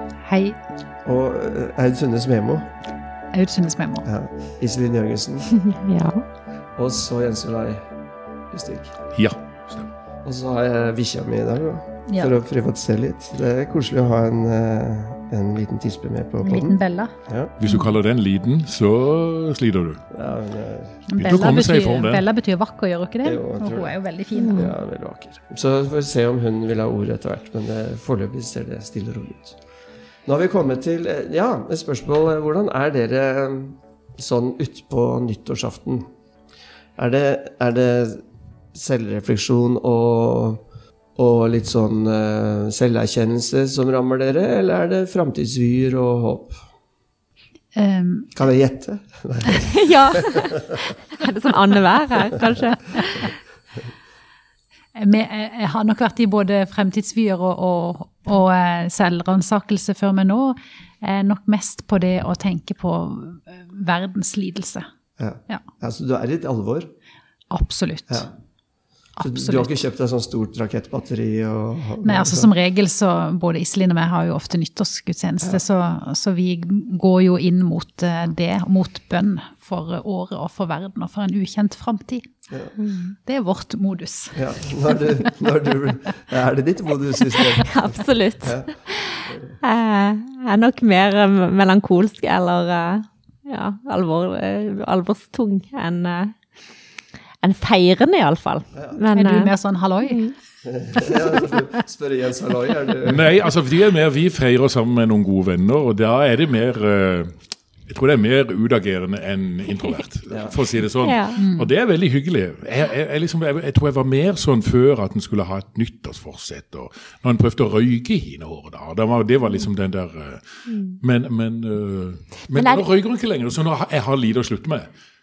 Hei. Og eh, Aud Sundes Memo. Aud Sundes Memo. Ja. Iselin Jørgensen. Ja. Og så Jens Olai Justik. Ja. stemmer. Og så har jeg bikkja mi i dag, da. Ja. For å privatisere litt. Det er koselig å ha en, eh, en liten tispe med på En liten. Bella. Ja. Hvis du kaller den liten, så sliter du. Ja, Men Bella betyr. Bella betyr vakker, gjør hun ikke det? Jo, Og hun er jo veldig fin. Ja, veldig vakker. Så får vi se om hun vil ha ordet etter hvert, men foreløpig ser det stille og rolig ut. Nå har vi kommet til eh, ja, et spørsmål. Hvordan er dere eh, sånn utpå nyttårsaften? Er det, er det selvrefleksjon og, og litt sånn uh, selverkjennelse som rammer dere, eller er det framtidsvyer og håp? Um, Kan jeg gjette? ja. Er det sånn annenhver her, kanskje? vi, jeg jeg har nok vært i både fremtidsvyer og, og, og eh, selvransakelse før, meg nå er nok mest på det å tenke på eh, verdens lidelse. Ja. Ja, Altså, du er i et alvor? absolutt. Ja. Så du har ikke kjøpt deg sånn stort rakettbatteri? Og, Nei, altså Som regel så både Iselin og meg har jo ofte nyttårsgudstjeneste, så, så vi går jo inn mot eh, det, mot bønn for året og for verden og for en ukjent framtid. Det er vårt modus. Ja, når du, når du, er det ditt modus? Absolutt. Absolutt. Jeg er nok mer eh, melankolsk eller eh, ja, alvor, eh, alvorstung enn eh, enn feirende, iallfall. Men Er du eh, mer sånn halloi? Ja, spør Jens Halloi, er du Nei, altså vi er mer, vi feirer sammen med noen gode venner, og da er det mer eh, jeg tror det er mer utagerende enn introvert, for å si det sånn. Ja. Og det er veldig hyggelig. Jeg, jeg, jeg, liksom, jeg, jeg tror jeg var mer sånn før at en skulle ha et nyttårsforsett, og når en prøvde å røyke i år. da, det var, det var liksom den der Men, Men, men, eh, men, Men er nå røyker hun ikke lenger, så nå har jeg har lite å slutte med.